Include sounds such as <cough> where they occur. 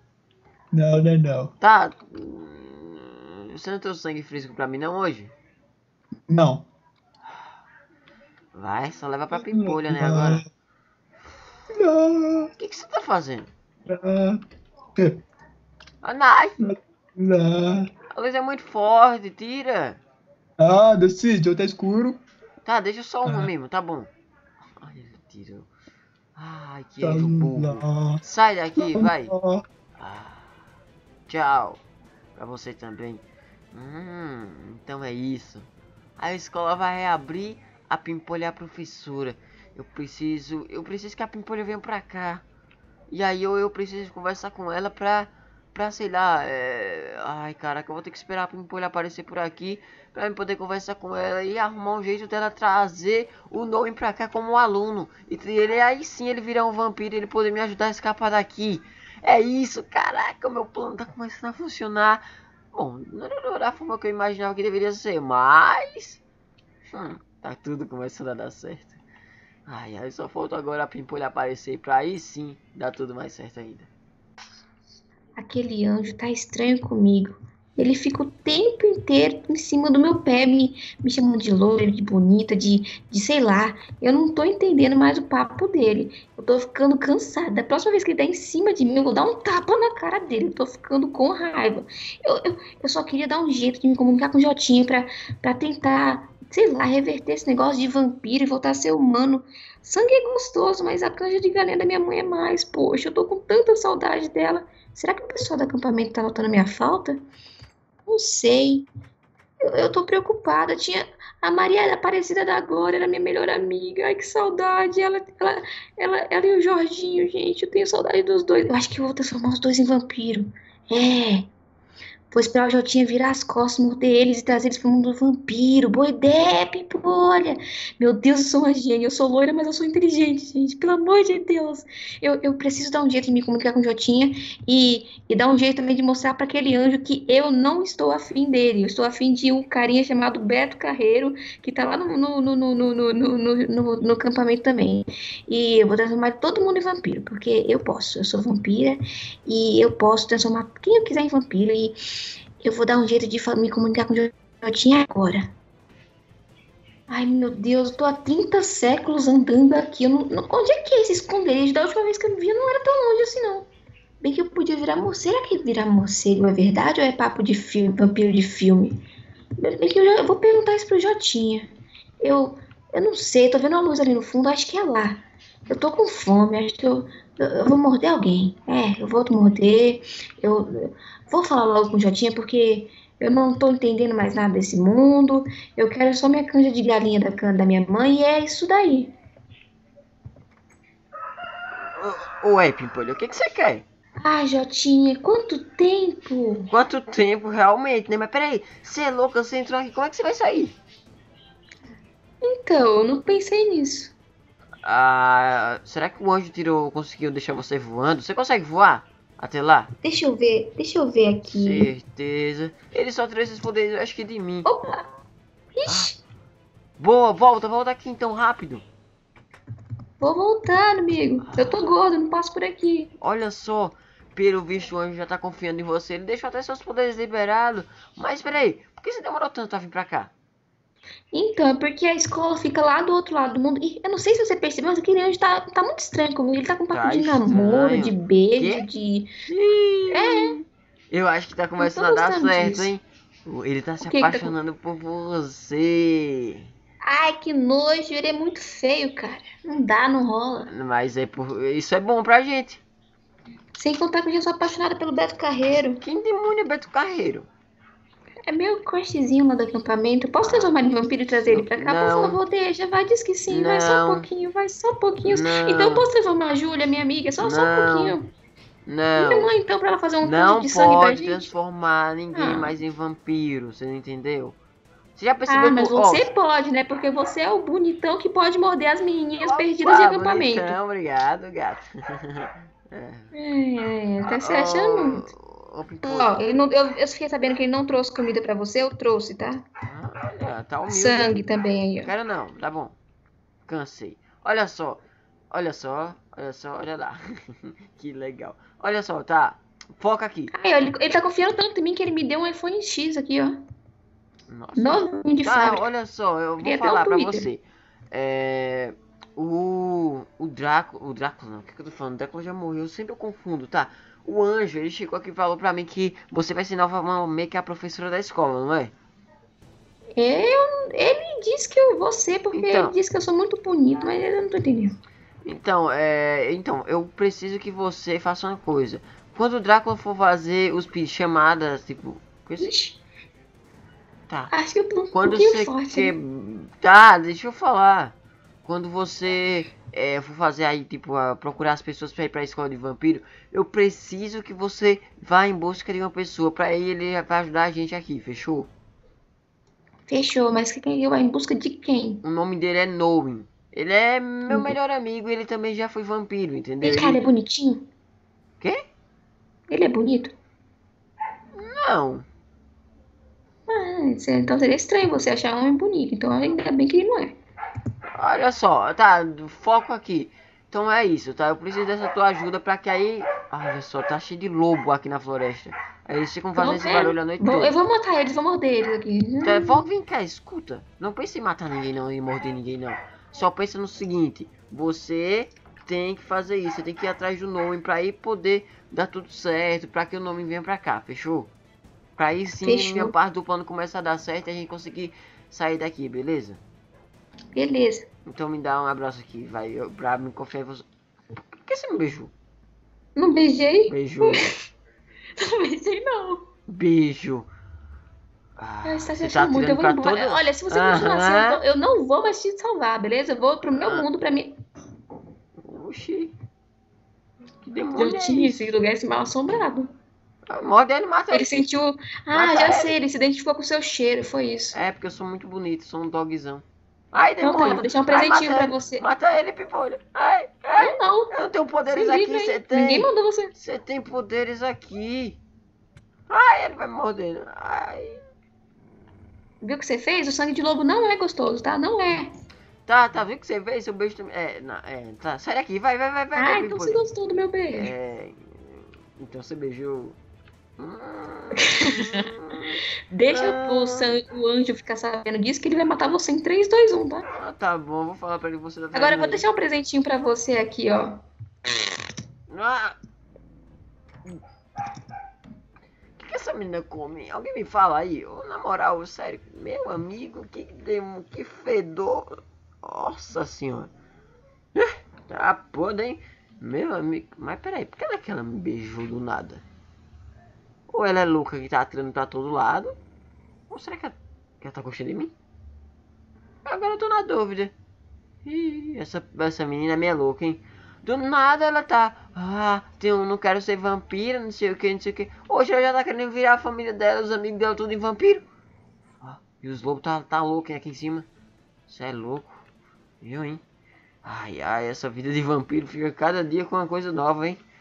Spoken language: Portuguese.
Não, não, não. Tá. Hum, você não trouxe sangue fresco pra mim não hoje? Não. Vai, só leva pra pimpolha, né, agora? Não. O que, que você tá fazendo? Não. Ah, Nai! Não. A luz é muito forte, tira. Ah, decide, tá escuro. Tá, deixa só uma ah. mesmo, tá bom. Tirou. Ai, que anjo burro. Sai daqui, vai. Ah, tchau. Pra você também. Hum, então é isso. A escola vai reabrir a Pimpolha é a professora. Eu preciso. Eu preciso que a Pimpolha venha pra cá. E aí eu, eu preciso conversar com ela pra pra, sei lá, é... ai caraca, eu vou ter que esperar a Pimpolha aparecer por aqui pra eu poder conversar com ela e arrumar um jeito dela trazer o nome pra cá como aluno. E ele aí sim ele virar um vampiro e ele poder me ajudar a escapar daqui. É isso, caraca, meu plano tá começando a funcionar. Bom, não era da forma que eu imaginava que deveria ser, mas... Hum, tá tudo começando a dar certo. Ai, só falta agora a Pimpolha aparecer pra aí sim dar tudo mais certo ainda. Aquele anjo tá estranho comigo. Ele fica o tempo inteiro em cima do meu pé, me, me chamando de loira, de bonita, de, de sei lá. Eu não tô entendendo mais o papo dele. Eu tô ficando cansada. Da próxima vez que ele tá em cima de mim, eu vou dar um tapa na cara dele. Eu tô ficando com raiva. Eu, eu, eu só queria dar um jeito de me comunicar com o Jotinha pra, pra tentar, sei lá, reverter esse negócio de vampiro e voltar a ser humano. Sangue é gostoso, mas a canja de galinha da minha mãe é mais. Poxa, eu tô com tanta saudade dela. Será que o pessoal do acampamento tá notando minha falta? Não sei. Eu, tô preocupada. Tinha a Maria Aparecida da Glória, era minha melhor amiga. Ai, que saudade. Ela, ela, ela, ela e o Jorginho, gente. Eu tenho saudade dos dois. Eu acho que eu vou transformar os dois em vampiro. É pois Piau já tinha virar as costas, morder eles e trazer eles pro mundo do vampiro. Boa ideia, Pimpolha! Meu Deus, eu sou uma gênia. Eu sou loira, mas eu sou inteligente, gente. Pelo amor de Deus! Eu, eu preciso dar um jeito de me comunicar com o Jotinha e, e dar um jeito também de mostrar para aquele anjo que eu não estou afim dele. Eu estou afim de um carinha chamado Beto Carreiro, que está lá no, no, no, no, no, no, no, no campamento também. E eu vou transformar todo mundo em vampiro, porque eu posso. Eu sou vampira e eu posso transformar quem eu quiser em vampiro e eu vou dar um jeito de me comunicar com o Jotinha agora. Ai, meu Deus, eu tô há 30 séculos andando aqui. Eu não, não, onde é que é esse esconderijo? Da última vez que eu vi, não era tão longe assim, não. Bem que eu podia virar morcego. Será que virar morcego é verdade ou é papo de filme, vampiro de filme? Bem que eu, já, eu vou perguntar isso pro Jotinha. Eu, eu não sei, tô vendo uma luz ali no fundo, acho que é lá. Eu tô com fome, acho que eu, eu, eu vou morder alguém. É, eu vou morder. Eu, Vou falar logo com o Jotinha porque eu não tô entendendo mais nada desse mundo. Eu quero só minha canja de galinha da cana da minha mãe e é isso daí. Ué, Pimpolho, o que, que você quer? Ai, Jotinha, quanto tempo? Quanto tempo, realmente, né? Mas peraí, você é louca, você entrou aqui, como é que você vai sair? Então, eu não pensei nisso. Ah, será que o anjo tirou, conseguiu deixar você voando? Você consegue voar? Até lá? Deixa eu ver, deixa eu ver aqui. Certeza. Ele só trouxe esses poderes, acho que de mim. Opa! Ixi! Ah. Boa, volta, volta aqui então, rápido. Vou voltar, amigo. Eu tô gordo, não passo por aqui. Olha só, pelo visto o anjo já tá confiando em você. Ele deixou até seus poderes liberados. Mas peraí, por que você demorou tanto a vir pra cá? Então, é porque a escola fica lá do outro lado do mundo. E eu não sei se você percebeu, mas aquele anjo tá, tá muito estranho comigo. Ele tá com papo Tá de namoro, de beijo, Quê? de. Ih, É. Eu acho que tá começando a dar certo, disso. hein? Ele tá se tá apaixonando por você. Ai, que nojo, ele é muito feio, cara. Não dá, não rola. Mas é por... isso é bom pra gente. Sem contar que eu já sou apaixonada pelo Beto Carreiro. Quem demônio é Beto Carreiro? É meu crushzinho lá do acampamento. Posso transformar em vampiro e trazer ele pra cá? Não. Por favor, deixa. Vai, diz que sim. Vai só um Não. pouquinho, vai só um pouquinho. Não. Então eu posso transformar a Júlia, minha amiga, só, só um Não. pouquinho. Não. Minha mãe, então, pra ela fazer um Não curso de sangue pra pode gente. transformar ninguém Ah. mais em vampiro, você não entendeu? Você já percebeu Ah, mas que... você pode, né? Porque você é o bonitão que pode morder as menininhas perdidas de acampamento. bonitão, obrigado, gato. é. <laughs> É, é, tá se achando muito. Pimpolho, Ó, ele não- eu, eu fiquei sabendo que ele não trouxe comida pra você, eu trouxe, tá? Olha, tá humilde. Sangue também aí, ó. Quero não, tá bom. Cansei. Olha só, olha só, olha só, olha lá. <laughs> que legal. Olha só, tá? Foca aqui. Ai, ele, ele tá confiando tanto em mim que ele me deu um iPhone X aqui, ó. Nossa. Novinho de Tá, fábrica. olha só, eu vou Queria até falar um pra você. É. O. O Draco. O Draco não, o que, que eu tô falando? O Draco já morreu, eu sempre eu confundo, tá? O anjo, ele chegou aqui e falou pra mim que você vai ser novamente a professora da escola, não é? Eu, ele disse que eu vou ser, porque Então. ele disse que eu sou muito bonito, mas eu não tô entendendo. Então, é. Então, eu preciso que você faça uma coisa. Quando o Drácula for fazer os chamadas, tipo. Ixi, Tá. acho que eu tô um Quando você forte. que... Tá, deixa eu falar. Quando você é, for fazer aí, tipo, a- procurar as pessoas pra ir pra escola de vampiro, eu preciso que você vá em busca de uma pessoa. Pra aí ele vai ajudar a gente aqui, fechou? Fechou, mas quem vai em busca de quem? O nome dele é Noem. Ele é meu Uhum. melhor amigo e ele também já foi vampiro, entendeu? Vem cá, ele é bonitinho? Quê? Ele é bonito? Não. Ah, então seria estranho você achar um homem bonito. Então ainda bem que ele não é. Olha só, tá, foco aqui. Então é isso, tá? Eu preciso dessa tua ajuda pra que aí... Olha só, tá cheio de lobo aqui na floresta. Aí eles ficam fazendo esse barulho a noite vou, toda. Eu vou matar eles, vou morder eles aqui. Tá, vou, vem cá, escuta. Não pense em matar ninguém não e morder ninguém não. Só pensa no seguinte, você tem que fazer isso, você tem que ir atrás do nome pra aí poder dar tudo certo, pra que o nome venha pra cá, fechou? Pra aí sim Fechou. minha parte do plano começa a dar certo e a gente conseguir sair daqui, beleza? Beleza. Então me dá um abraço aqui, vai, eu, pra me confiar em você. Por que você me beijou? Não beijei? Beijou, <laughs> Não beijei, não. beijo. Ah, Ah, você tá se achando muito, eu vou embora. Olha, se você continuar assim, Aham. eu não- não vou mais te salvar, beleza? Eu vou pro meu Ah. mundo, pra mim. Oxi. Que demônio Eu é tinha esse lugar esse mal assombrado. Morde ele, mata Ele ele. sentiu. Ah, Mata já ele. sei, ele se identificou com o seu cheiro, foi isso. É, porque eu sou muito bonito, sou um dogzão. Ai, Então demônio. tá, vou deixar um Ai, presentinho mata pra ele. você. Mata ele, Pipolho. Ai, ai. Eu não. Eu não tenho poderes Se aqui, você tem. Ninguém mandou você. Você tem poderes aqui. Ai, ele vai me morder. Ai. Viu o que você fez? O sangue de lobo não é gostoso, tá? Não é. Tá, tá, viu que você fez? Seu beijo também. É, não, é, tá. Sai daqui, vai, vai, vai, vai. Ah, vai, então você Pipolho. gostou do meu beijo. É. Então você beijou. <laughs> Deixa Ah. o, san- o anjo ficar sabendo disso que ele vai matar você em 3, 2, 1, tá? ah, tá bom, vou falar pra ele que você tá Agora eu vou deixar um presentinho pra você aqui, ó. Ah. O que, que essa menina come? Alguém me fala aí? Ô, na moral, sério, meu amigo, que demo, que fedor. Nossa senhora. Tá podre, hein? Meu amigo. Mas peraí, por que ela, que ela me beijou do nada? Ou ela é louca que tá atirando pra todo lado? Ou será que ela, que ela tá gostando de mim? Agora eu tô na dúvida. Ih, essa, essa menina é meio louca, hein? Do nada ela tá. Ah, um, não quero ser vampira, não sei o que, não sei o que. Hoje ela já tá querendo virar a família dela, os amigos dela tudo em vampiro. Ah, e os lobos tá, tá louco hein, aqui em cima. Você é louco. Eu, hein? Ai, ai, essa vida de vampiro fica cada dia com uma coisa nova, hein?